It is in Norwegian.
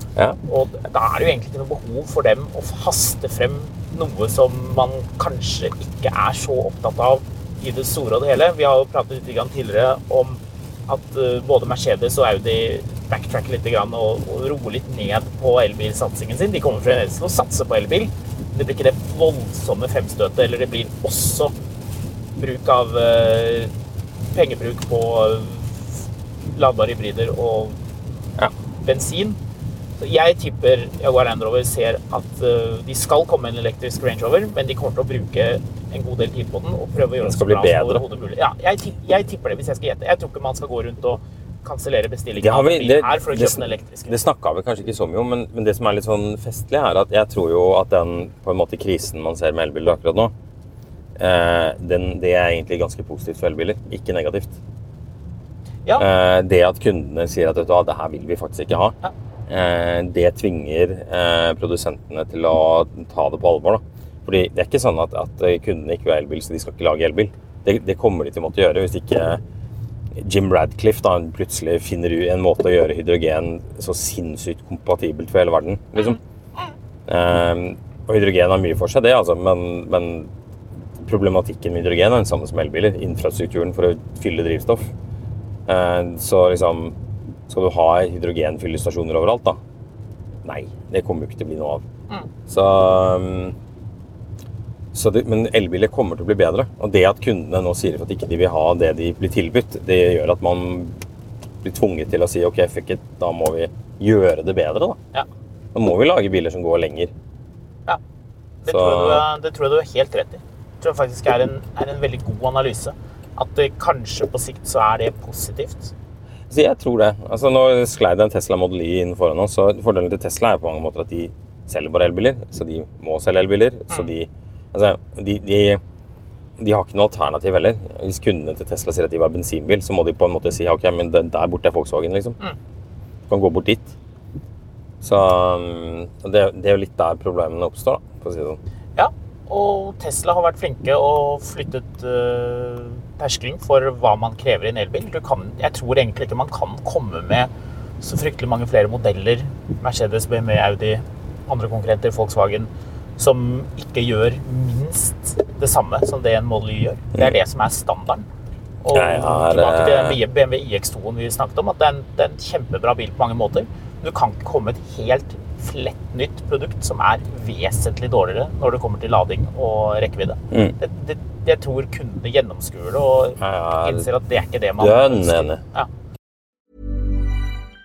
Ja. Og da er det jo egentlig ikke noe behov for dem å haste frem noe som man kanskje ikke er så opptatt av i det store og det hele. Vi har jo pratet litt tidligere om at eh, både Mercedes og Audi backtracker litt og roer litt ned på elbilsatsingen sin. De kommer fremdeles til å satse på elbil. Det blir ikke det voldsomme fremstøtet. eller det blir også bruk av eh, pengebruk på eh, ladbare hybrider og Ja. bensin. Så jeg tipper Jaguar Land Rover ser at eh, de skal komme med en elektrisk Range Rover, men de kommer til å bruke en god del tid på den og prøve å gjøre Den så bra som overhodet mulig. Ja, jeg, jeg tipper det, hvis jeg skal gjette. Jeg tror ikke man skal gå rundt og kansellere bestillingen av bilen en bil det, her for å kjøpe den elektriske. det snakka vi kanskje ikke så mye om, men, men det som er litt sånn festlig, er at jeg tror jo at den på en måte krisen man ser med elbiler akkurat nå, eh, den, det er egentlig ganske positivt for elbiler, ikke negativt. Ja, Eh, det at kundene sier at vet du det her vil vi faktisk ikke ha, Ja. eh, det tvinger eh, produsentene til å ta det på alvor. Da. Fordi det er ikke sånn at, at kundene ikke vil ha elbil, så de skal ikke lage elbil. Det, det kommer de til å måtte gjøre hvis ikke Jim Radcliffe da, plutselig finner en måte å gjøre hydrogen så sinnssykt kompatibelt for hele verden. Liksom. Um, og hydrogen har mye for seg, det, altså, men, men problematikken med hydrogen er den samme som elbiler. Infrastrukturen for å fylle drivstoff. Uh, Så liksom Skal du ha hydrogenfyllestasjoner overalt, da? Nei, det kommer jo ikke til å bli noe av. Mm. Så, um, det, Men elbiler kommer til å bli bedre. Og det at kundene nå sier at ikke de vil ha det de blir tilbudt, det gjør at man blir tvunget til å si OK, fuck it, da må vi gjøre det bedre, da. ja. Da må vi lage biler som går lenger. ja. Det, tror jeg du, er- det tror jeg du er helt rett i. Det tror jeg faktisk er en, er en veldig god analyse. At det kanskje på sikt så er det positivt. Så jeg tror det. Altså, nå sklei det en Tesla Model Y inn foran oss, så fordelen til Tesla er på mange måter at de selger bare elbiler, så de må selge elbiler. Så de, altså, de, de, de har ikke noe alternativ heller. Hvis kundene til Tesla sier at de var bensinbil, så må de på en måte si ok, men der borte er Volkswagen, liksom. Du kan gå bort dit. Så det, det er jo litt der problemene oppstår, da, for å si det sånn. Ja, og Tesla har vært flinke og flyttet uh, terskelen for hva man krever i en elbil. Du kan, jeg tror egentlig ikke man kan komme med så fryktelig mange flere modeller, Mercedes, BMW, Audi, andre konkurrenter, Volkswagen, som ikke gjør minst det samme som det en Model Y gjør. Det er det som er standarden. Og har, tilbake til eh, BMW iX2-en vi snakket om, at det er, en, det er en kjempebra bil på mange måter. Du kan ikke komme et helt flett nytt produkt som er vesentlig dårligere når det kommer til lading og rekkevidde. Mm. Det, det, jeg tror kundene gjennomskuer det og ja, ja, innser at det er ikke det man ønsker. Ja.